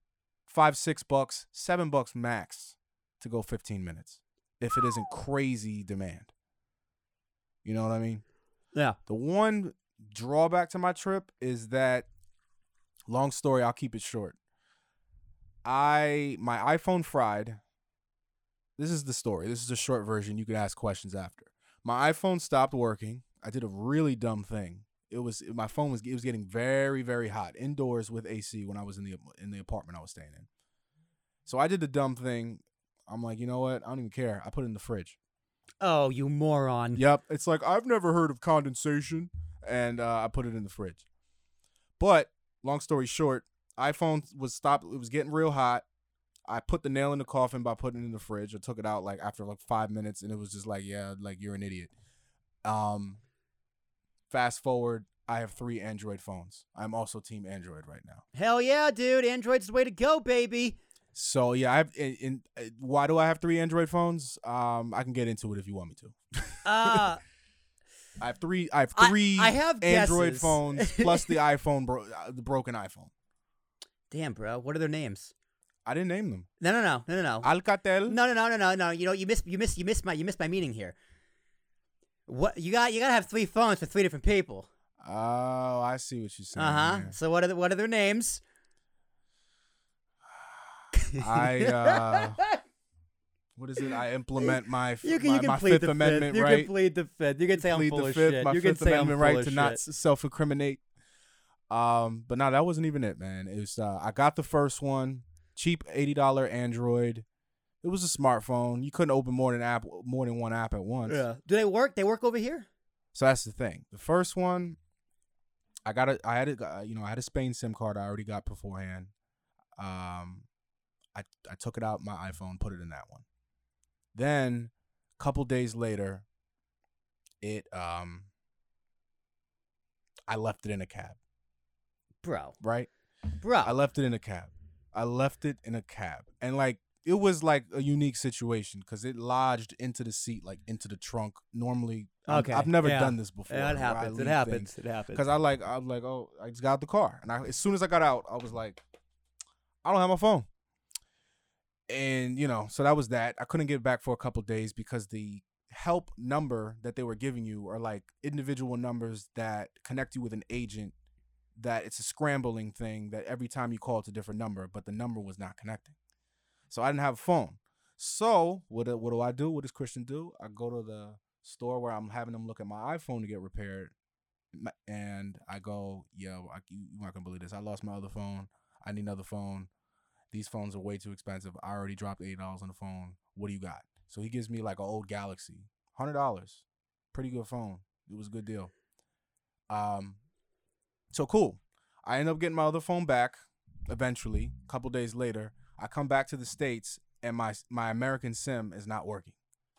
five, six bucks, seven bucks max to go 15 minutes if it isn't crazy demand. You know what I mean? Yeah. The one drawback to my trip is that long story, I'll keep it short. I my iPhone fried. This is the story. This is the short version. You can ask questions after. My iPhone stopped working. I did a really dumb thing. It was my phone was it was getting very very hot indoors with AC when I was in the in the apartment I was staying in. So I did the dumb thing. I'm like, you know what? I don't even care. I put it in the fridge. Oh, you moron. Yep. It's like I've never heard of condensation, and uh, I put it in the fridge. But long story short, iPhone was stopped. It was getting real hot. I put the nail in the coffin by putting it in the fridge. I took it out like after like five minutes, and it was just like, yeah, like you're an idiot. Um, fast forward, I have three Android phones. I'm also team Android right now. Hell yeah, dude. Android's the way to go, baby. So yeah, I have. And, and, uh, why do I have three Android phones? Um, I can get into it if you want me to. Uh, I have three. I have I- three. I have Android guesses. phones plus the iPhone, bro- uh, the broken iPhone. damn, bro. What are their names? I didn't name them. No, no, no, no, no, no. Alcatel. No, no, no, no, no, no. You know, you miss, you miss, you miss my, you miss my meaning here. What you got? You gotta have three phones for three different people. Oh, I see what you're saying. Uh huh. yeah. So what are the, what are their names? I uh, what is it? I implement my f- You can, my, you can my plead Fifth the Amendment fifth. You right. can plead the fifth. You can say I'm plead full the of Fifth, shit. my you can Fifth say Amendment I'm right full to of not shit. self incriminate. Um, but no, that wasn't even it, man. It was uh, I got the first one, cheap eighty dollar Android. It was a smartphone. You couldn't open more than app more than one app at once. Yeah. Do they work? They work over here. So that's the thing. The first one, I got a, I had a, you know, I had a Spain SIM card I already got beforehand. Um, I I took it out my iPhone, put it in that one. Then, a couple days later, it um, I left it in a cab. Bro, Right, bro. I left it in a cab. I left it in a cab, and like it was like a unique situation because it lodged into the seat, like into the trunk. Normally, I'm- Okay, I've never yeah. done this before. Yeah, it where I happens. It leave happens. things. It happens. Cause I like I'm like oh I just got out the car and I, as soon as I got out I was like I don't have my phone and you know so that was that I couldn't get back for a couple days because the help number that they were giving you are like individual numbers that connect you with an agent that it's a scrambling thing that every time you call it's a different number but the number was not connecting so I didn't have a phone so what do- what do I do what does Christian do I go to the store where I'm having them look at my iPhone to get repaired m- and I go, yo, I, you, you're not gonna believe this. I lost my other phone. I need another phone. These phones are way too expensive. I already dropped eighty dollars on the phone. What do you got? So he gives me like an old Galaxy, hundred dollars, pretty good phone. It was a good deal. Um, so cool. I end up getting my other phone back eventually. A couple days later, I come back to the states and my my American SIM is not working.